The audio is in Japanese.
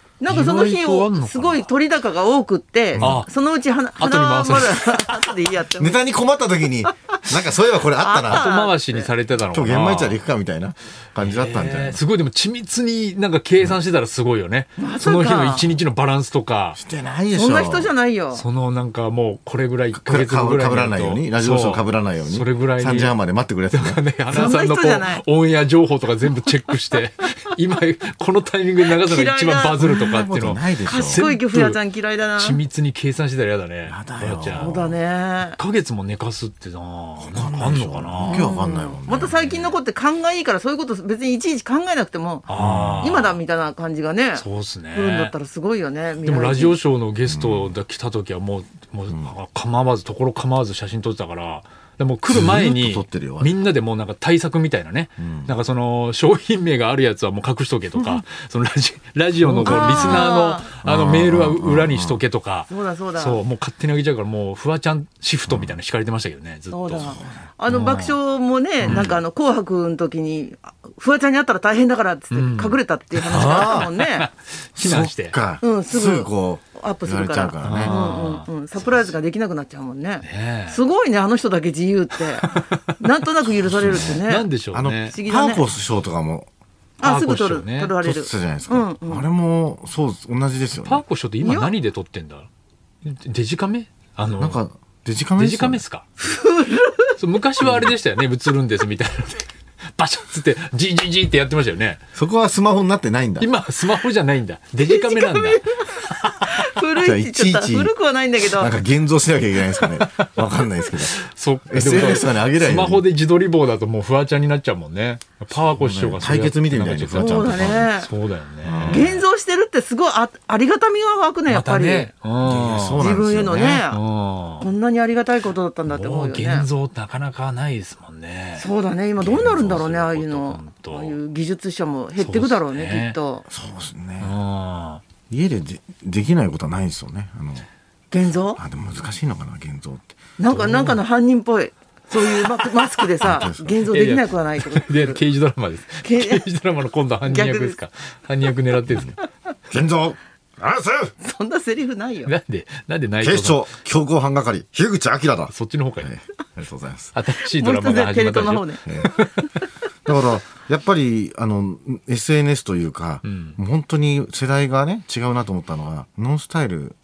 なんかその意日外とあんのかをなすごい取り高が多くってあ、そのうち花後に回さまれだ る後でいいやって思ネう。タに困った時になんかそういえばこれあったあな後回しにされてたのか今日な。玄米茶で行くかみたいな感じだったんじゃないえーすごいでも緻密になんか計算してたらすごいよね。まさかその日の一日のバランスとかし、てないでしょそんな人じゃないよ。そのなんかもうこれぐらい1ヶか月か後ぶぐらいかぶにらなないるとようにラジオショーかぶらないようにそれぐらいに3時半まで待ってくれとかね、アナさんのそこんな人じゃないうオンエア情報とか全部チェックして、今、このタイミングで流すのが一番バズるとかってそいうのんなことないでしょすごいギョフヤちゃん嫌いだな。緻そ密に計算してたら嫌だね。やだよフワちゃんうだね1。ヶ月も寝かすってなあんのかなわけわかんないもんねまた最近の子って勘がいいからそういうこと別にいちいち考えなくても、あー今だみたいな感じがね、そうですね来。るんだったらすごいよね。でもラジオシショーのゲストが来た時はもう、もう構わず、ところ構わず写真撮ってたから、でも来る前ずーっにと撮ってるよ、みんなでもうなんか対策みたいなね、なんかその商品名があるやつはもう隠しとけとか、そのラジラジオのこうあーリスナーのあのメールは裏にしとけとか、そうだそうだ。そう、もう勝手にあげちゃうから、もうフワちゃんシフトみたいなの敷かれてましたけどね、ずっそうと。だ。あの爆笑もね、なんかあの紅白の時に、あフワちゃんに会ったら大変だからっつって隠れたっていう話があったもんね。避難してそっかうんすすぐぐこうアップするからやれちゃうからねあうんうんうんサプライズができなくなっちゃうもんね。ねえすごいね、あの人だけ自由って。なんとなく許されるってね。なんでしょうあのね。不思議パだーねコスショーとかもあ、すぐ取パーる。コッションね取ら撮れってるた。じゃないですうんかうんあれもそう同じですよパーねコショーって今何で撮ってんだデジカメあの、なんかデジカメデでジすカよメねですかそう昔はあれでしたよね。映るんですみたいなので。バシャッつって、ジージージーってやってましたよね。そこはスマホになってないんだ今、スマホじゃないんだ。デジカメなんだ。古いって言っちゃっいた。ちいち古くはないんだけどな。んか現像しなきゃいけないんですかねわかんないですけどそっか。 SNS とかに上げりゃいいスのマにホで自撮り棒だともうフワちゃんになっちゃうもんね。パーコ師匠がそれや対っ決見てみたいねフワちゃそんとうかだね。そうだよね。現像してるってすごいあありがたみが湧くね、やっぱり。うん。そ自うなんで分すへのよねね。こんなにありがたいことだったんだって思もううよね現。像なかなかないですもんね。そうだね、今どうなるんだろうね、現像ああいうのするこ。とああいう技術者も減ってくだろうね、そうですねきっと。そうですうねん。家ででできないことはないですよねあの現像あでも難しいのかな現像ってなんか、なんかの犯人っぽい。そういう ママスクでさ、現像できなくはないってこと。で、刑事ドラマです。刑刑事ドラマの今度犯人役ですか。犯人役狙ってるんですか。現像あせそんなセリフないよ。 なんで、なんで内警藤視さん。庁強行犯係樋口明だそっちの方かいはい、ありがとうございます。新しいもドうラ一マつがねテ始レま東のったでし方ょね。ええだから、やっぱり、あの、SNS というか、んもう本当に世代がね、違うなと思ったのが、ノンスタイル、